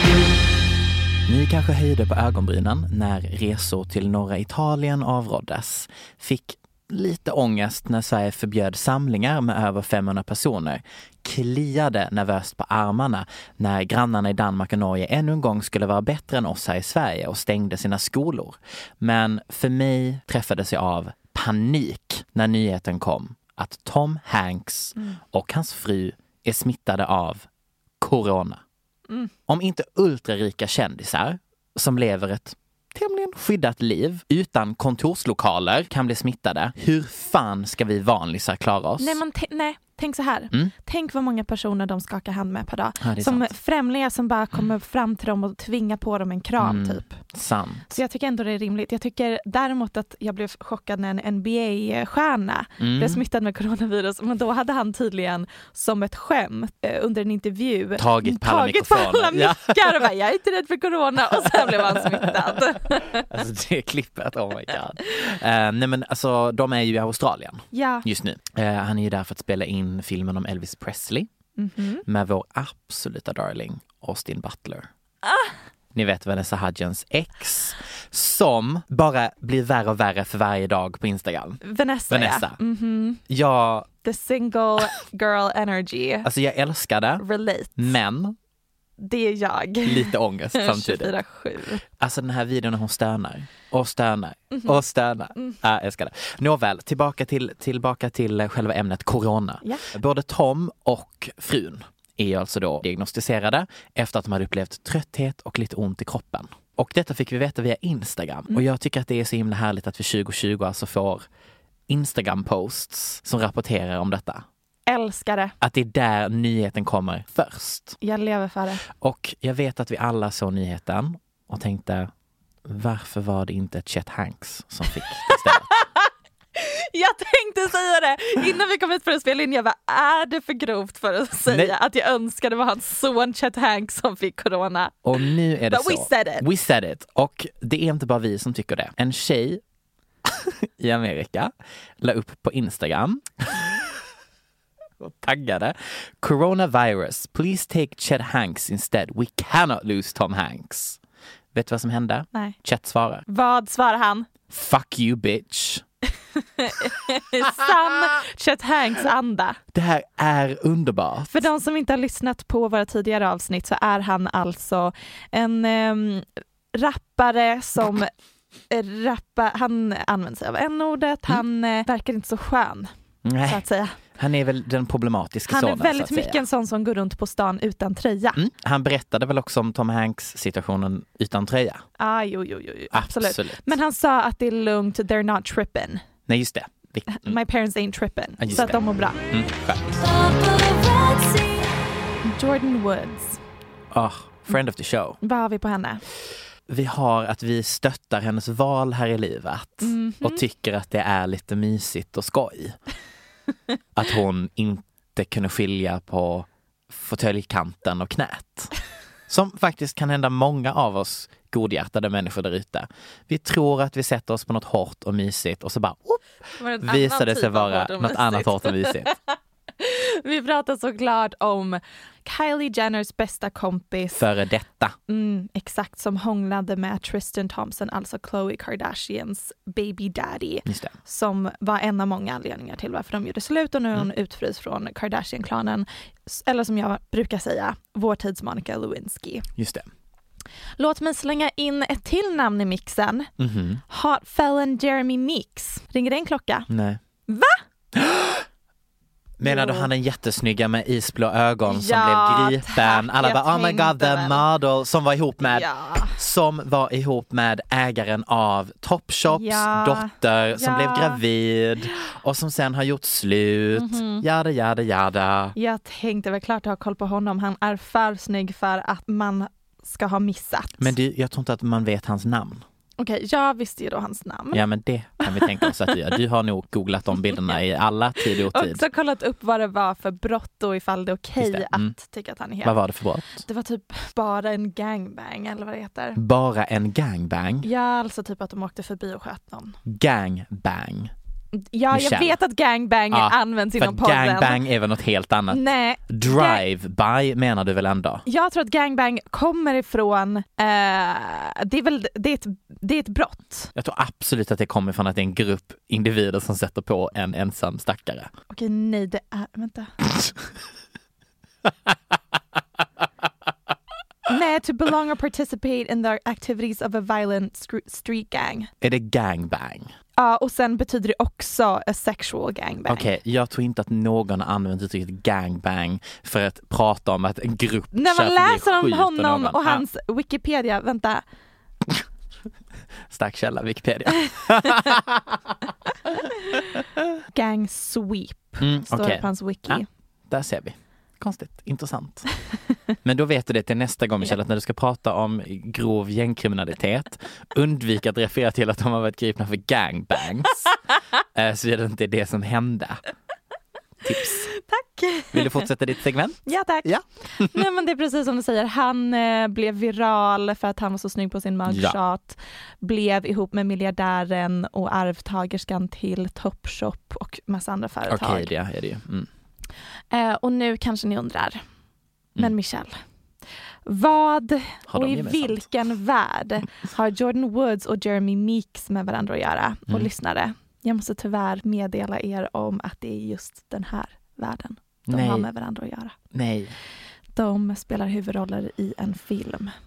Ni kanske höjde på ögonbrynen när resor till norra Italien avråddes. Fick lite ångest när Sverige förbjöd samlingar med över 500 personer. Kliade nervöst på armarna när grannarna i Danmark och Norge ännu en gång skulle vara bättre än oss här i Sverige och stängde sina skolor. Men för mig träffades jag av panik när nyheten kom att Tom Hanks och hans fru är smittade av corona Mm. om inte ultrarika kändisar som lever ett tämligen skyddat liv utan kontorslokaler kan bli smittade, hur fan ska vi vanlisar klara oss? Nej, men t- nej, tänk så här. Mm. Tänk vad många personer de skakar hand med per dag. Ja, det är som sant. främlingar som bara kommer fram till dem och tvingar på dem en kram Mm. typ. Sant. Så jag tycker ändå det är rimligt. Jag tycker däremot att jag blev chockad när en NBA-stjärna Mm. blev smittad med coronavirus. Men då hade han tydligen som ett skämt eh, under en intervju Tagit på alla tagit på alla mikrofoner. Ja. mickar och bara jag är inte rädd för corona och sen blev han smittad. Alltså det klippet, oh my god. Eh, nej men alltså de är ju i Australien ja. just nu. Eh, han är ju där för att spela in filmen om Elvis Presley Mhm. med vår absoluta darling Austin Butler. Ah! Ni vet Vanessa Hudgens ex som bara blir värre och värre för varje dag på Instagram. Vanessa, Vanessa. Ja. Mhm. Jag The single girl energy. Alltså jag älskar det, Relate. men Det är jag. lite ångest samtidigt. 24-7. Alltså den här videon när hon stönar och stönar och stönar. Ja, jag älskar det. Nåväl, tillbaka till, tillbaka till själva ämnet corona. Ja. Både Tom och frun är ju alltså då diagnostiserade efter att de hade upplevt trötthet och lite ont i kroppen. Och detta fick vi veta via Instagram och jag tycker att det är så himla härligt att vi 2020 alltså får Instagram-posts som rapporterar om detta. Älskar det. Att det är där nyheten kommer först. Jag lever för det. Och jag vet att vi alla såg nyheten och tänkte varför var det inte Chet Hanks som fick det istället? Jag tänkte säga det innan vi kom hit för att spela in. Jag bara, är det för grovt för att säga Nej. att jag önskar det var hans son Chet Hank som fick corona? Och nu är det But så. we said it. We said it. Och det är inte bara vi som tycker det. En tjej i Amerika la upp på Instagram och taggade Coronavirus, please take Chet Hanks instead. We cannot lose Tom Hanks. Vet du vad som hände? Nej. Chet svarar. Vad svarar han? Fuck you bitch. Sann Chet Hanks anda. Det här är underbart. För de som inte har lyssnat på våra tidigare avsnitt så är han alltså en ehm, rappare som rappa, han använder sig av n-ordet, han eh, verkar inte så skön så Mm. Nej, att säga. han är väl den problematiska Han är sonen. så väldigt att säga. mycket en sån som går runt på stan utan tröja. Mm. Han berättade väl också om Tom Hanks situationen utan tröja. Ah, jo, jo, jo, jo. Absolut. Absolut. Men han sa att det är lugnt, they're not trippin. Nej, just det. Mm. Vilket- My parents ain't trippin. Ja, just så att det. de mår bra. Mm, skönt. Jordan Woods, Ah, friend of the show. vad har vi på henne? Vi har att vi stöttar hennes val här i livet Mhm. och tycker att det är lite mysigt och skoj. att hon inte kunde skilja på fåtöljkanten och knät. Som faktiskt kan hända många av oss godhjärtade människor där ute. Vi tror att vi sätter oss på något hårt och mysigt och så bara oh, visade typ det typ sig vara något annat hårt och mysigt. Vi pratar såklart om Kylie Jenners bästa kompis, Före detta. mm, exakt som hånglade med Tristan Thompson, alltså Khloe Kardashians baby daddy. Just det. som var en av många anledningar till varför de gjorde slut och nu är hon Mm. utfryst från Kardashian-klanen. S- Eller som jag brukar säga, vår tids Monica Lewinsky. Just det. Låt mig slänga in ett till namn i mixen. Mhm. Ha Fallon Jeremy Mix. Ringer det en klocka? Nej. Va? Menar du han den jättesnygga med isblå ögon som Ja, blev gripen? tack, Alla jag bara oh my god tänkte the väl." model som var ihop med Ja. som var ihop med ägaren av Topshops Ja. dotter som Ja. blev gravid och som sen har gjort slut. Mhm. Jada jada jada. Jag tänkte väl klart ha koll på honom. Han är för snygg för att man ska ha missat. Men du, jag tror inte att man vet hans namn. Okej, jag visste ju då hans namn. Ja men det kan vi tänka oss att du gör. Du har nog googlat de bilderna i alla tid och Och otid. också kollat upp vad det var för brott och ifall det är okej Just det, mm. att tycka att han är Vad helt var det för brott? Det var typ bara en gangbang eller vad det heter. Bara en gangbang. Ja, alltså typ att de åkte förbi och sköt någon. Gangbang. Ja, jag Michelle. vet att gangbang Ja, används För inom podden. gangbang är väl något helt annat? Nej, Drive-by menar du väl ändå? jag tror att gangbang kommer ifrån, eh, det är väl, det är, ett, det är ett brott. Jag tror absolut att det kommer från att det är en grupp individer som sätter på en ensam stackare. Okej, nej det är, vänta. nej, to belong or participate in the activities of a violent stru- street gang. Är det gangbang? Ja, och sen betyder det också a sexual gangbang. Okej, jag tror inte att någon har använt uttrycket gangbang för att prata om att en grupp När man kör förbi läser om skjuter honom någon. och hans Wikipedia, vänta. Ah, stark källa, Wikipedia. Gang sweep Mm, står det okej. på hans wiki. Ja. Där ser vi. Konstigt, intressant. Men då vet du det till nästa gång Michelle, att när du ska prata om grov gängkriminalitet, undvik att referera till att de har varit gripna för gangbangs. Eh, Så är det inte det som hände. Tips. Tack! Vill du fortsätta ditt segment? Ja tack. Ja. Nej men det är precis som du säger, han eh, blev viral för att han var så snygg på sin mugshot, blev ihop med miljardären och arvtagerskan till Topshop och massa andra företag. Okej, det är det ju. Mm. Eh, och nu kanske ni undrar, men Mm. Michelle, vad Har och de i gemensamt? vilken värld har Jordan Woods och Jeremy Meeks med varandra att göra? Och Mm. lyssnare, jag måste tyvärr meddela er om att det är just den här världen de har Nej, med varandra att göra. nej. De spelar huvudroller i en film